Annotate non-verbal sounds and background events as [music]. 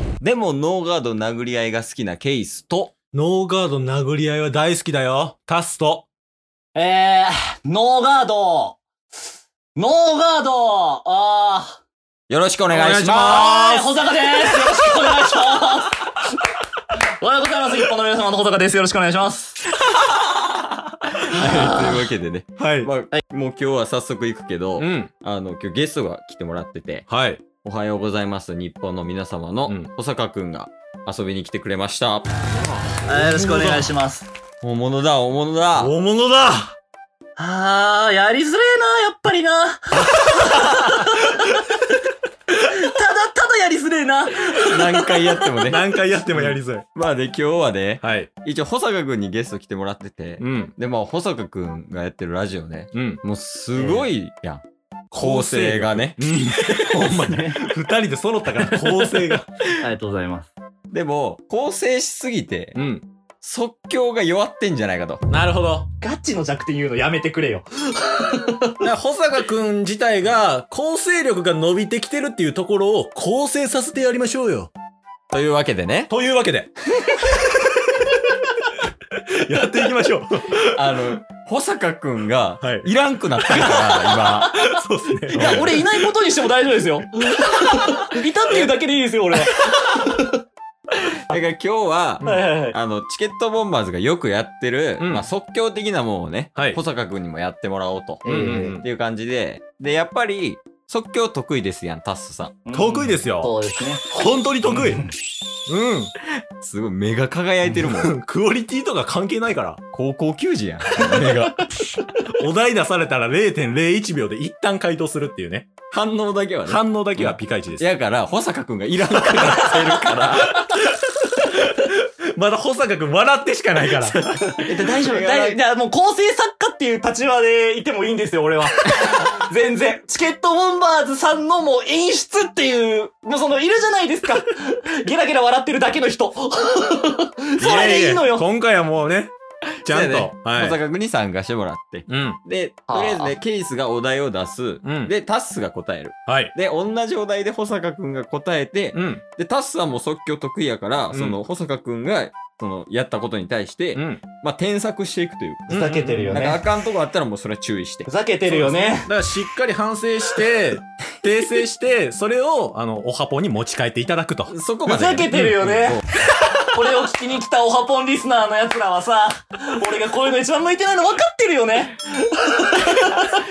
でもノーガード殴り合いが好きなケイスと、ノーガード殴り合いは大好きだよ。タスト。えー、ノーガードノーガードあー。よろしくお願いしあはまい、す保坂ですよろしくお願いしますおはようございます。日本の皆様の保坂です。よろしくお願いします。はい [laughs] というわけでね。はい。まあ、もう今日は早速行くけど、うん。あの、今日ゲストが来てもらってて、はい。おはようございます日本の皆様うんの保坂くんが遊びに来てくれました。よろしくお願いします。大物だ、大物だ。大物だあー、やりづれえな、やっぱりな。ただただやりづれえな。何回やってもね。 [laughs] 何回やってもやりづらい。まあで、今日はね、はい。一応保坂くんにゲスト来てもらってて、うん。で、まあ保坂くんがやってるラジオね、うん。もうすごいやん。構成がね。 [laughs] ほんまね。二人で揃ったから構成が。ありがとうございます。でも、構成しすぎて、ん。即興が弱ってんじゃないかと。なるほど。ガチの弱点言うのやめてくれ [laughs] よ。だから保坂くん自体が構成力が伸びてきてるっていうところを構成させてやりましょうよ。というわけでね、というわけで。 [laughs] やっていきましょう。あの、保坂くんがはい、いらんくなってるから、そうですいね。や、俺いないことにしても大丈夫ですよ。いたっていうだけでいいですよ、俺は。今。だから今日は、はいはいは。あの、チケットボンバーズがよくやってる、うんまあ、即興的なもんをね、はい保坂くんにもやってもらおうと。うんうんっていう感じで、で、やっぱり、即興得意ですやん、タッスさん。得意ですよ。そうですね。本当に得意。ううんすごい、目が輝いてるもん。ん。クオリティとか関係ないから。高校球児やん、目が。お題出されたら0.01秒で一旦回答するっていうね。反応だけはね。反応だけはピカイチです。やから、保坂くんがいらんくなってるから。まだ保坂くん笑ってしかないから。 [laughs] [laughs] え大丈夫。いや大丈夫。じゃあもう構成作家っていう立場でいてもいいんですよ、俺は。全然。チケットボンバーズさんのもう演出っていう、もうその、いるじゃないですか。ゲラゲラ笑ってるだけの人。それでいいのややよ。今回はもうね、ちゃんそうやねと。は保い。坂くんに参加してもらって。うん。で、とりあえずはね、ケイスがお題を出す。うんで、タッスが答える。はい。で、同じお題で保坂くんが答えて、うん。で、タッスさんも即興得意やから、うんその、保坂くんが、その、やったことに対して、ん。まあ、添削していくという。ふざけてるよなんねか、あかんとこあったらもうそれは注意してふ。ざけてるよね。だからしっかり反省して、訂正して、それを、あの、おはぽに持ち帰っていただくと。そこまでね。ふざけてるよねこれを聞きに来たオハポンリスナーの奴らは [laughs] さ、俺がこういうの一番向いてないの分かってるよね。